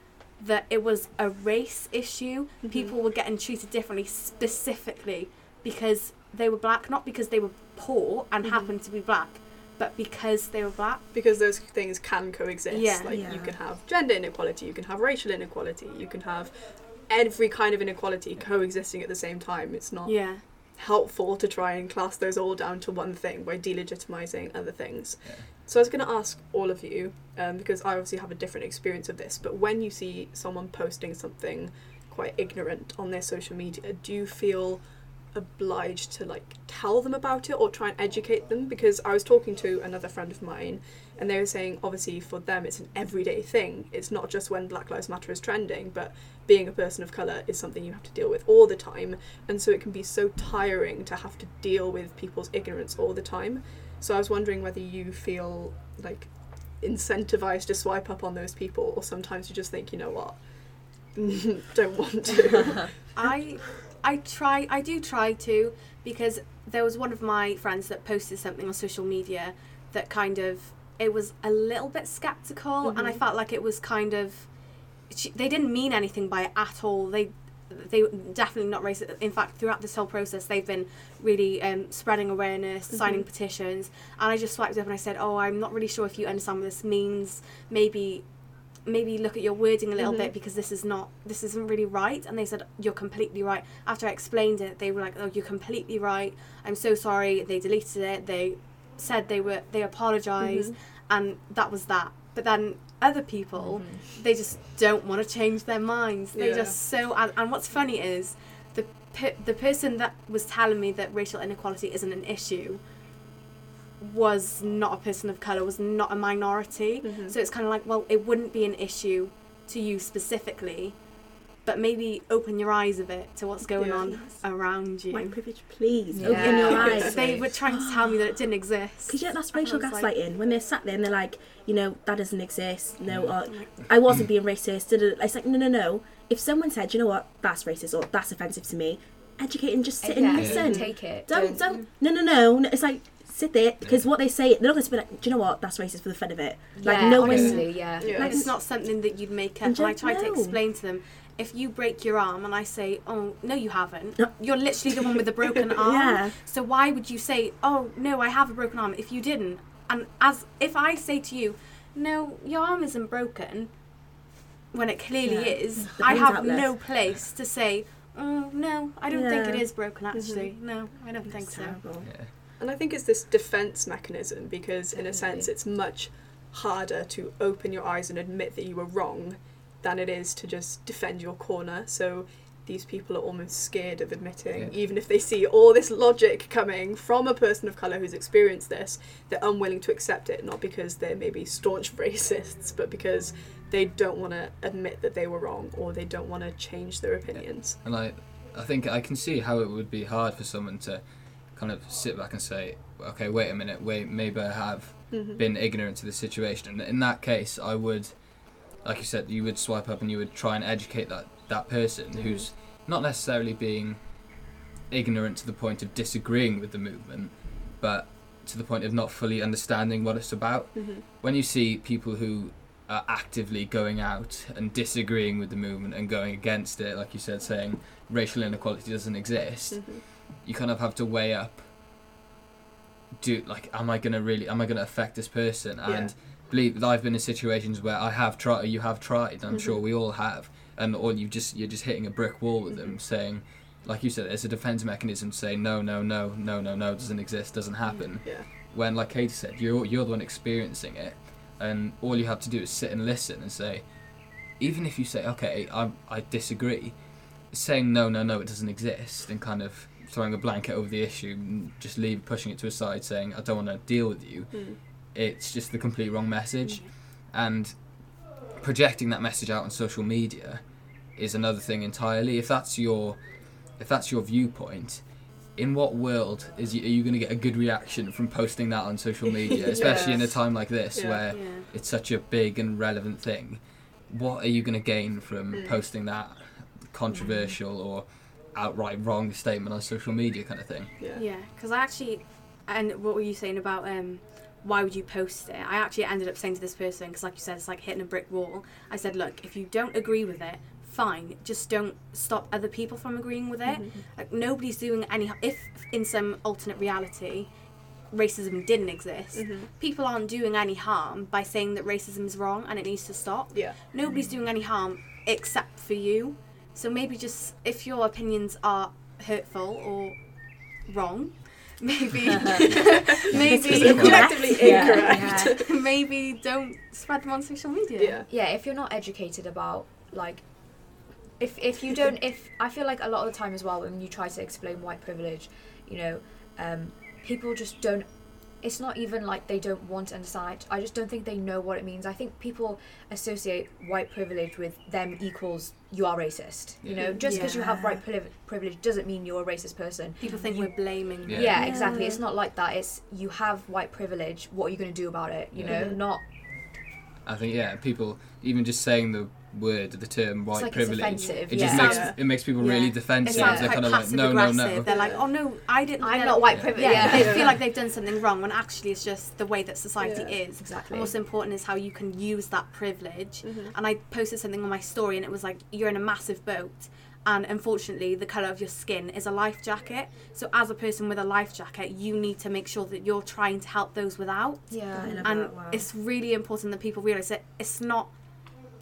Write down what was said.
that it was a race issue. Mm-hmm. People were getting treated differently specifically because they were black, not because they were poor and mm-hmm. happened to be black, but because they were black. because those things can coexist. Yeah. Like Yeah. you can have gender inequality, you can have racial inequality, you can have every kind of inequality coexisting at the same time. It's not Yeah. Helpful to try and class those all down to one thing by delegitimizing other things. Yeah. So I was going to ask all of you, um, because I obviously have a different experience of this, but when you see someone posting something quite ignorant on their social media, do you feel obliged to like tell them about it or try and educate them because I was talking to another friend of mine and they were saying obviously for them it's an everyday thing. It's not just when Black Lives Matter is trending, but being a person of colour is something you have to deal with all the time. And so it can be so tiring to have to deal with people's ignorance all the time. So I was wondering whether you feel like incentivized to swipe up on those people or sometimes you just think, you know what? Don't want to. I I try I do try to because there was one of my friends that posted something on social media that kind of it was a little bit skeptical and I Mhm. felt like it was kind of she, they didn't mean anything by it at all. They they definitely not racist. In fact, throughout this whole process, they've been really um, spreading awareness, signing Mhm. petitions, and I just swiped up and I said, "Oh, I'm not really sure if you understand what this means. Maybe maybe look at your wording a little Mhm. bit because this is not this isn't really right and they said you're completely right after i explained it they were like oh you're completely right i'm so sorry they deleted it they said they were they apologized Mhm. and that was that but then other people they just don't want to change their minds they Yeah. just so and, and what's funny is the per, the person that was telling me that racial inequality isn't an issue was not a person of color was not a minority Mhm. so it's kind of like, well, it wouldn't be an issue to you specifically, but maybe open your eyes a bit to what's going Yeah. on around you. White privilege, please. Yeah. Open your eyes. they were trying to tell me that it didn't exist. Because yeah, that's racial was like, gaslighting. when they're sat there and they're like, you know, that doesn't exist. No, Mm. or I wasn't being racist. It's like, no, no, no. If someone said, you know what, that's racist or that's offensive to me, educate and just sit and Yeah, listen. Take it. Don't, don't, no, no, no. no. It's like, sit there because what they say, they're not going to be like, do you know what, that's racist for the fun of it. Like, yeah, no one. honestly, yeah. Yeah. Like, it's not something that you'd make up. And And I just tried to explain to them. If you break your arm and I say, "Oh no, you haven't," you're literally the one with the broken arm. Yeah. So why would you say, "Oh no, I have a broken arm"? If you didn't, and as if I say to you, "No, your arm isn't broken," when it clearly Yeah. is, The I have outlet. no place to say, "Oh no, I don't think it is Yeah. is broken." Actually, no, I don't think It's so. Yeah. And I think it's this defense mechanism because, in a sense, it's much harder to open your eyes and admit that you were wrong than it is to just defend your corner. So these people are almost scared of admitting, Yeah. even if they see all this logic coming from a person of colour who's experienced this, they're unwilling to accept it, not because they're maybe staunch racists, but because they don't want to admit that they were wrong or they don't want to change their opinions. And I, I think I can see how it would be hard for someone to kind of sit back and say, okay, wait a minute, wait, maybe I have Mhm. been ignorant to the situation. And in that case, I would, like you said, you would swipe up and you would try and educate that, that person who's not necessarily being ignorant to the point of disagreeing with the movement, but to the point of not fully understanding what it's about. Mhm. When you see people who are actively going out and disagreeing with the movement and going against it, like you said, saying racial inequality doesn't exist, Mhm. you kind of have to weigh up do like am i going to really am i going to affect this person Yeah. Believe that i've been in situations where i have tried you have tried i'm sure Mhm. we all have and or you just you're just hitting a brick wall with them saying like you said it's a defense mechanism to say no no no no no no doesn't exist doesn't happen Yeah. when like katie said you're you're the one experiencing it and all you have to do is sit and listen and say even if you say okay i i disagree saying no no no it doesn't exist and kind of throwing a blanket over the issue and just leave pushing it to a side saying i don't want to deal with you Mm. It's just the complete wrong message and projecting that message out on social media is another thing entirely if that's your if that's your viewpoint in what world is you, are you going to get a good reaction from posting that on social media especially in a time like this Yeah. where Yeah. it's such a big and relevant thing what are you going to gain from Mm. posting that controversial or outright wrong statement on social media kind of thing Yeah. Yeah, because I actually, and what were you saying about um, why would you post it? I actually ended up saying to this person because, like you said, it's like hitting a brick wall. I said, look, if you don't agree with it, fine, just don't stop other people from agreeing with it. Like nobody's doing any. If in some alternate reality, racism didn't exist, Mhm. people aren't doing any harm by saying that racism is wrong and it needs to stop Yeah. nobody's doing any harm except for you. So maybe just if your opinions are hurtful or wrong, maybe maybe Collectively Yeah, incorrect. maybe don't spread them on social media. Yeah. Yeah, if you're not educated about like if if you don't if I feel like a lot of the time as well when you try to explain white privilege, you know, um, people just don't. It's not even like they don't want to understand. I just don't think they know what it means. I think people associate white privilege with them equals you are racist. You know, mm-hmm. just because you have white priv- privilege doesn't mean you're a racist person. People think we're blaming. Yeah. Yeah, Yeah. exactly. It's not like that. It's you have white privilege. What are you going to do about it? You Yeah. know, mm-hmm. not I think yeah, people even just saying the word, the term white like it's privilege, offensive, it just yeah. makes Yeah. it makes people Yeah. really It defensive. sounds They're quite kind of like, passive no, no, aggressive. no. They're like, oh no, I didn't. I'm they're- not white Yeah. privilege. Yeah, Yeah, they feel like they've done something wrong when actually it's just the way that society Yeah. is. exactly. And what's important is how you can use that privilege. Mhm. And I posted something on my story, and it was like, you're in a massive boat, and unfortunately, the colour of your skin is a life jacket. So, as a person with a life jacket, you need to make sure that you're trying to help those without. Yeah. I love And that, wow. it's really important that people realise that it's not.